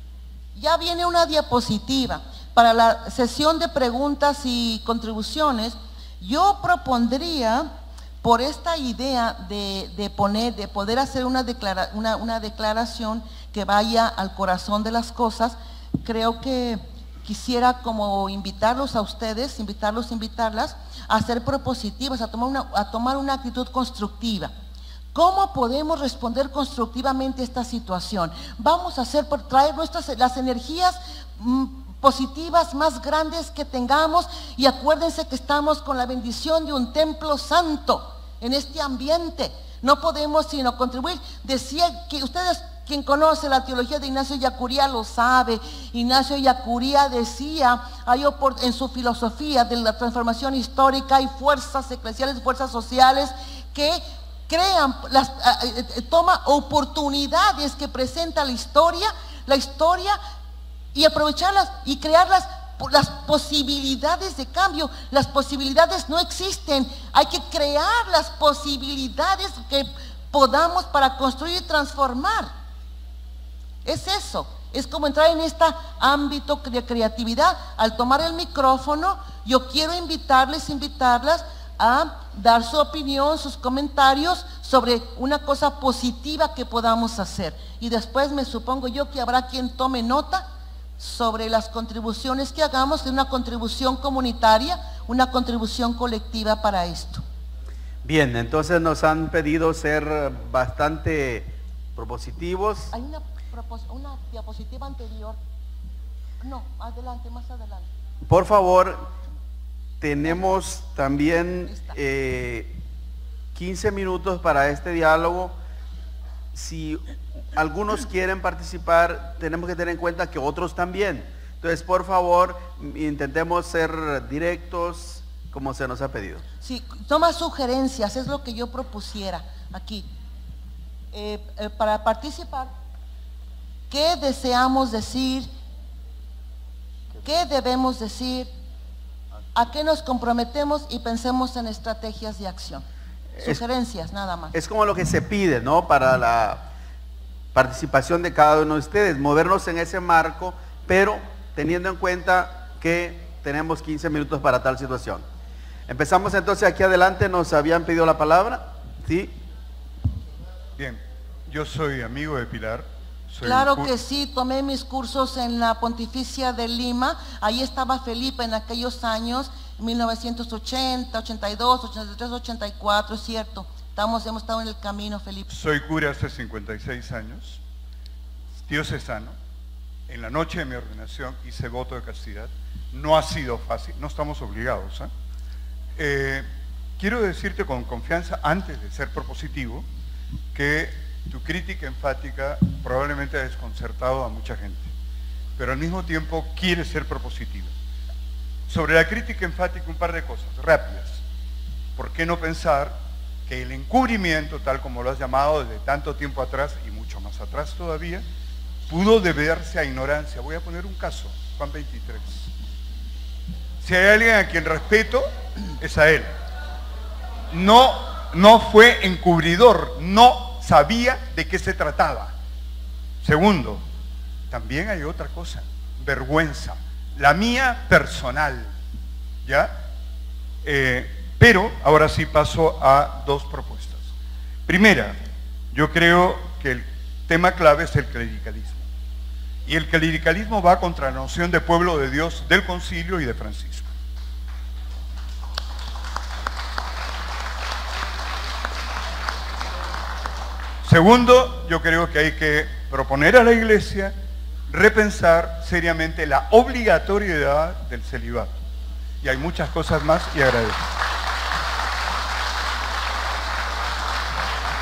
ya viene una diapositiva para la sesión de preguntas y contribuciones. Yo propondría por esta idea de, poner, de poder hacer una, una, declaración que vaya al corazón de las cosas, creo que quisiera como invitarlos a ustedes, invitarlos, invitarlas a ser propositivas, a tomar una, a tomar una actitud constructiva. ¿Cómo podemos responder constructivamente a esta situación? Vamos a hacer por traer nuestras las energías mm, positivas más grandes que tengamos y acuérdense que estamos con la bendición de un templo santo en este ambiente. No podemos sino contribuir. Decía que ustedes, quien conoce la teología de Ignacio Yacuría lo sabe. Ignacio Yacuría decía en su filosofía de la transformación histórica y fuerzas eclesiales, fuerzas sociales, que crean, eh, toma oportunidades que presenta la historia, la historia y aprovecharlas y crearlas las posibilidades de cambio. Las posibilidades no existen. Hay que crear las posibilidades que podamos para construir y transformar. Es eso. Es como entrar en este ámbito de creatividad. Al tomar el micrófono, yo quiero invitarles, invitarlas a dar su opinión, sus comentarios sobre una cosa positiva que podamos hacer. Y después me supongo yo que habrá quien tome nota sobre las contribuciones que hagamos, de una contribución comunitaria, una contribución colectiva para esto. Bien, entonces nos han pedido ser bastante propositivos. Hay una, una diapositiva anterior. No, adelante, más adelante. Por favor, tenemos también 15 eh, minutos para este diálogo. Si algunos quieren participar, tenemos que tener en cuenta que otros también. Entonces, por favor, intentemos ser directos como se nos ha pedido. Sí, toma sugerencias, es lo que yo propusiera aquí. Eh, eh, para participar, ¿qué deseamos decir? ¿Qué debemos decir? ¿A qué nos comprometemos y pensemos en estrategias de acción? Sugerencias, nada más. Es como lo que se pide, ¿no? Para la participación de cada uno de ustedes, movernos en ese marco, pero teniendo en cuenta que tenemos 15 minutos para tal situación. Empezamos entonces aquí adelante, nos habían pedido la palabra, ¿sí? Bien, yo soy amigo de Pilar, Claro que sí, tomé mis cursos en la Pontificia de Lima, ahí estaba Felipe en aquellos años, 1980, 82, 83, 84, es cierto. Estamos, hemos estado en el camino, Felipe. Soy cura hace 56 años, diocesano. En la noche de mi ordenación hice voto de castidad. No ha sido fácil, no estamos obligados. ¿eh? Eh, quiero decirte con confianza, antes de ser propositivo, que tu crítica enfática probablemente ha desconcertado a mucha gente, pero al mismo tiempo quiere ser propositiva. Sobre la crítica enfática un par de cosas rápidas. ¿Por qué no pensar que el encubrimiento, tal como lo has llamado desde tanto tiempo atrás y mucho más atrás todavía, pudo deberse a ignorancia? Voy a poner un caso, Juan 23. Si hay alguien a quien respeto, es a él. No, no fue encubridor, no sabía de qué se trataba. Segundo, también hay otra cosa, vergüenza, la mía personal, ¿ya? Eh, pero ahora sí paso a dos propuestas. Primera, yo creo que el tema clave es el clericalismo. Y el clericalismo va contra la noción de pueblo de Dios del concilio y de Francisco. Segundo, yo creo que hay que proponer a la Iglesia repensar seriamente la obligatoriedad del celibato. Y hay muchas cosas más y agradezco.